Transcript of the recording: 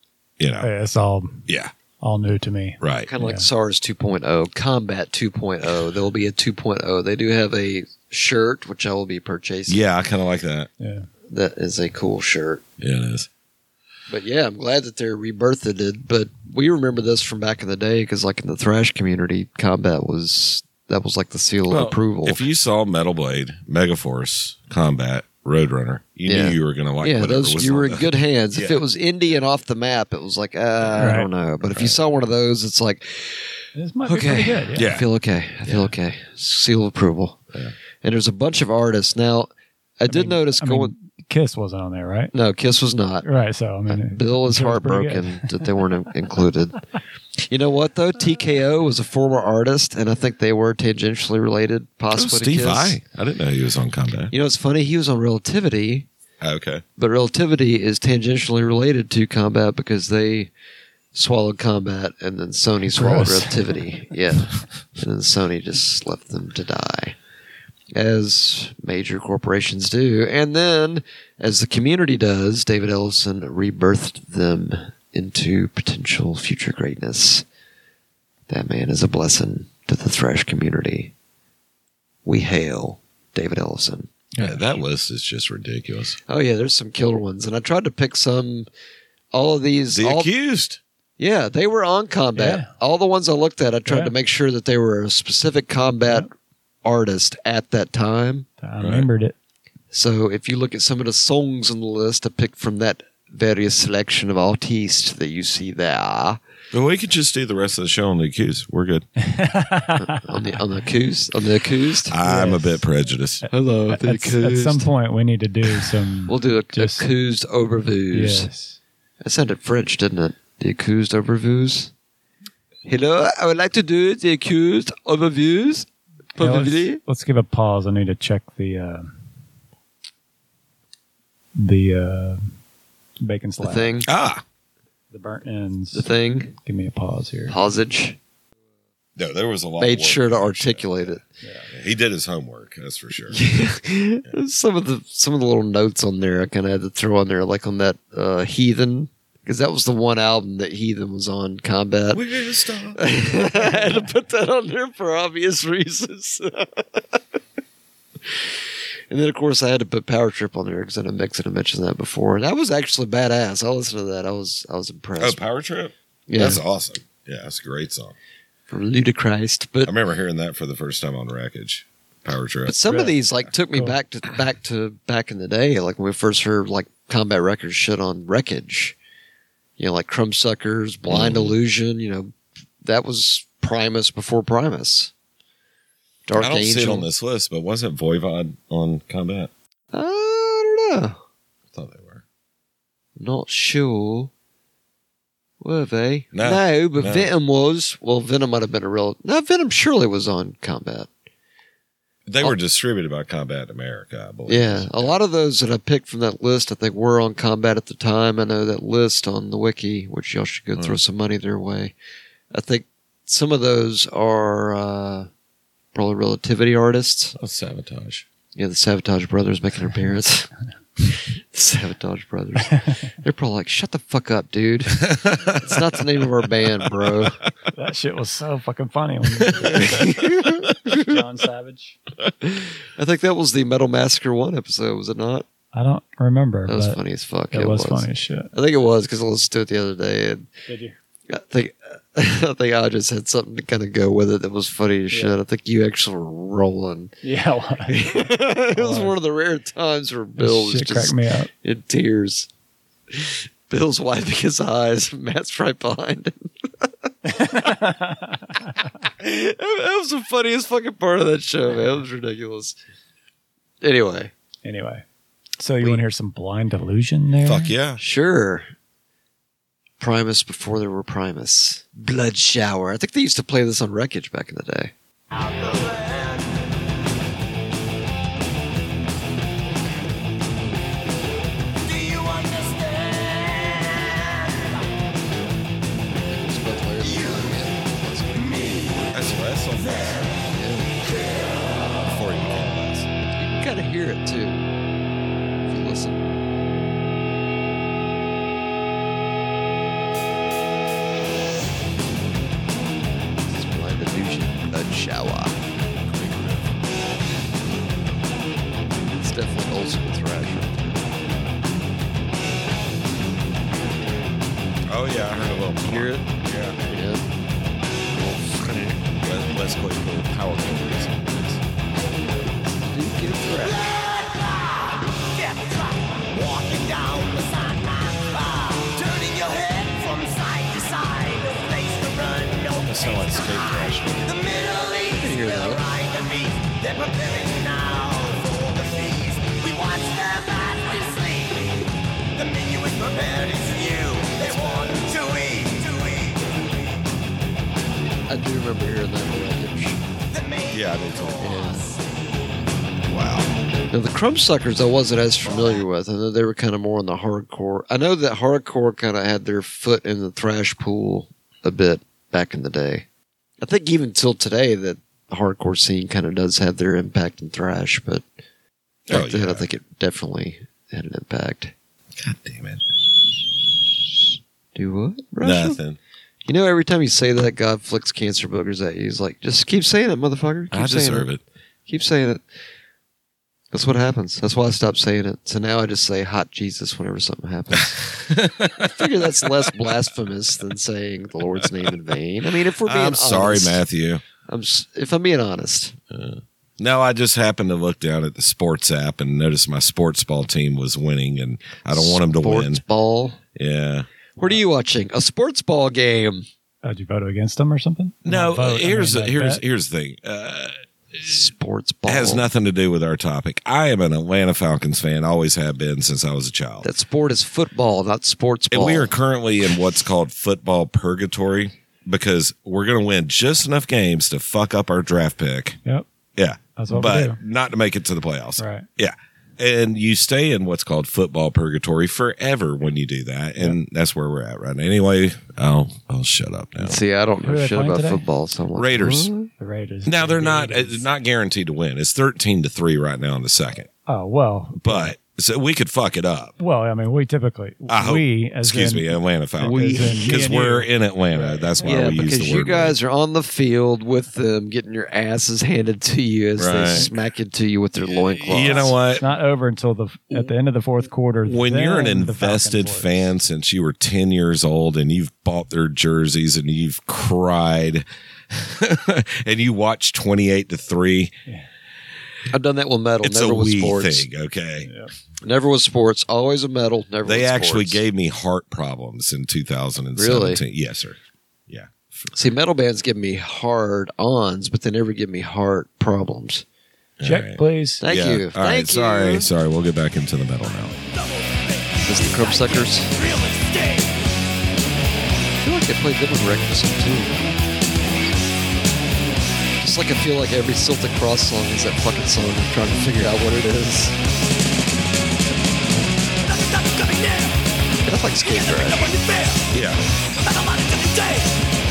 you know, Yeah, It's all Oh. yeah, all all new to me. right. Kind of like yeah. SARS 2.0, Combat 2.0. There will be a 2.0. They do have a shirt which I will be purchasing. Yeah, I kind of like that. Yeah. That is a cool shirt. Yeah, it is. But yeah, I'm glad that they're rebirthed it. But we remember this from back in the day because, like in the thrash community, combat was that was like the seal Well, of approval. If you saw Metal Blade, Megaforce, Combat, Roadrunner, you Yeah. knew you were going to like yeah, whatever those was you on were in the- good hands. If Yeah. it was indie and off the map, it was like uh, I don't know. But if you saw one of those, it's like This might Okay. be pretty good. Yeah. I feel okay. I feel okay. Seal of approval. Yeah. And there's a bunch of artists now. I, did mean- notice I going. mean, Kiss wasn't on there, right? no, Kiss was not. Right. So I mean, Bill is it was pretty heartbroken that they weren't in- included. You know what though? TKO was a former artist, and I think they were tangentially related, Oh, possibly. to Steve Kiss. I. I didn't know he was on Combat. Oh, You know, it's funny. He was on Relativity, Okay. But relativity is tangentially related to combat because they swallowed combat and then Sony swallowed Gross. relativity. Yeah. and then Sony just left them to die. As major corporations do. And then, as the community does, David Ellison rebirthed them into potential future greatness. That man is a blessing to the Thresh community. We hail David Ellison. Yeah, that list is just ridiculous. Oh yeah, there's some killer ones, and I tried to pick some. All of these, The all, accused. yeah, they were on combat. Yeah. All the ones I looked at, I tried Yeah. to make sure that they were a specific combat artist at that time. I remembered it. So if you look at some of the songs on the list, I picked from that various selection of artists that you see there But we could just do the rest of the show on the accused. We're good. on the on the accused on the accused. I'm a Yes. bit prejudiced. Hello, the At, accused. at some point, we need to do some. we'll do a, Just- accused over views. yes. That sounded French, didn't it? The accused overviews. Hello, I would like to do the accused overviews. Yeah, Probably. let's, let's give a pause. I need to check the uh, the uh, bacon The slab. thing. Ah, The burnt ends. The thing. Give me a pause here. Pausage. no, there was a lot. of Made work. sure to articulate it. He did his homework. That's for sure. some of the some of the little notes on there I kind of had to throw on there, like on that uh, Heathen, because that was the one album that Heathen was on Combat. We're gonna stop. I had to put that on there for obvious reasons. and then, of course, I had to put Power Trip on there because I know Mix had mentioned that before, and that was actually badass. I listened to that. I was I was Oh, impressed. Power Trip. yeah, That's awesome. Yeah, that's a great song. from Ludacris. I But remember hearing that for the first time on Wreckage. Power Trip. but some of Really? these like took me Cool. back to back to back in the day, like when we first heard like Combat Records shit on Wreckage. You know, like Crumbsuckers, Blind Mm-hmm. Illusion. You know, that was Primus before Primus. Dark I don't Angel. see it on this list, but wasn't Voivod on Combat? Uh, I don't know. I thought they were. Not sure. Were they? No, but no. Venom was. Well, Venom might have been a real. No, Venom surely was on Combat. They Oh. were distributed by Combat America, I believe. Yeah, a lot of those that I picked from that list, I think, were on Combat at the time. I know that list on the wiki, which y'all Hmm. should go throw some money their way. I think some of those are uh, probably relativity artists. Oh, sabotage. Yeah, the Sabotage Brothers making an appearance. Sabotage Brothers. They're probably like, shut the fuck up, dude. it's not the name of our band, bro. that shit was so fucking funny. when we- John Savage. I think that was the Metal Massacre one episode, was it not? I don't remember, That was but funny as fuck. it was funny as shit. I think it was because I listened to it the other day, and Did you? I think I think I just had something to kind of go with it that was funny as shit. I think you actually were rolling. Yeah. it was. it was Oh. one of the rare times where That Bill was shit just cracked me up. in tears. Bill's wiping his eyes. Matt's right behind him. that that was the funniest fucking part of that show, man. It was ridiculous. Anyway, Anyway, so you We- want to hear some blind illusion there? Fuck yeah. Sure. Primus before there were Primus. Blood Shower. I think they used to play this on Wreckage back in the day. That's the last song. Before he became You can kind of hear it too. If you listen. This is Blind Illusion. Blood uh, Shower. It's definitely old school thrash. Les. Oh yeah, I heard a little. Hear it? Yeah. Yeah. Let, let's play the power chords. Dude, get thrash. Walking down the sideline bar, turning your head from side to side. No place to run, no That sound like place to skate hide. The Middle East, hear they'll that. ride the beat. They're preparing now for the feast. We watch them as we sleep. The menu is prepared, it's new. They want to eat, to I eat. do remember hearing that on Wreckage. The main Yeah, I did too. course. Wow. Now the crumb suckers I wasn't as familiar with. I know they were kind of more on the hardcore. I know that hardcore kind of had their foot in the thrash pool a bit back in the day. I think even till today that the hardcore scene kind of does have their impact in thrash, but Oh, back then yeah. I think it definitely had an impact. God damn it. Do what? Russia? Nothing. You know, every time you say that, God flicks cancer boogers at you. He's like, just keep saying it, motherfucker. Keep I saying deserve it. Keep saying it. That's what happens. That's why I stopped saying it. So now I just say hot Jesus whenever something happens. I figure that's less blasphemous than saying the Lord's name in vain. I mean, if we're being I'm sorry, honest, Matthew. I'm, s- if I'm being honest, No, I just happened to look down at the sports app and noticed my sports ball team was winning, and I don't want them to sports win. ball. Yeah. What are you watching? A sports ball game. How'd Oh, you vote against them or something? No, Not vote, I here's mean, the, here's bet. here's the thing. Uh, Sports it ball has nothing to do with our topic. I am an Atlanta Falcons fan. Always have been since I was a child. That sport is football, not sports and ball. we are currently in what's called football purgatory because we're going to win just enough games to fuck up our draft pick. Yep. Yeah. That's what we do. but not to make it to the playoffs. Right. Yeah. And you stay in what's called football purgatory forever when you do that. And that's where we're at right now. Anyway, I'll I'll shut up now. See, I don't Who know are they shit playing about today? football. So I'm like, Raiders. "What?" The Raiders. Now they're The not Raiders. it's not guaranteed to win. It's thirteen to three right now in the second. Oh well. But so we could fuck it up. Well, I mean, we typically I hope. we as Excuse in- me, uh, Atlanta Falcons. as in me Because and you. we're in Atlanta. That's why Yeah, we use because the word. you guys are on the field with them, getting your asses handed to you as Right. they smack it to you with their loincloths. you know what? It's not over until the at the end of the fourth quarter. when you're an then the invested Falcons lose. fan since you were 10 years old and you've bought their jerseys and you've cried and you watch 28 to 3 I've done that with metal. it's never a with wee sports. thing okay Never with sports. Always a metal. Never. they with actually sports. gave me heart problems in 2017 Really? yes sir yeah See, metal bands give me hard ons, but they never give me heart problems. Check, Alright. please. Thank Yeah. you. All Thank right. you. sorry sorry we'll get back into the metal now This is the Crumb Suckers. I feel like they played them with Requiem too. Just like I feel like every Celtic Cross song is that fucking song. I'm trying to figure out what it is. That's like skate thrash. yeah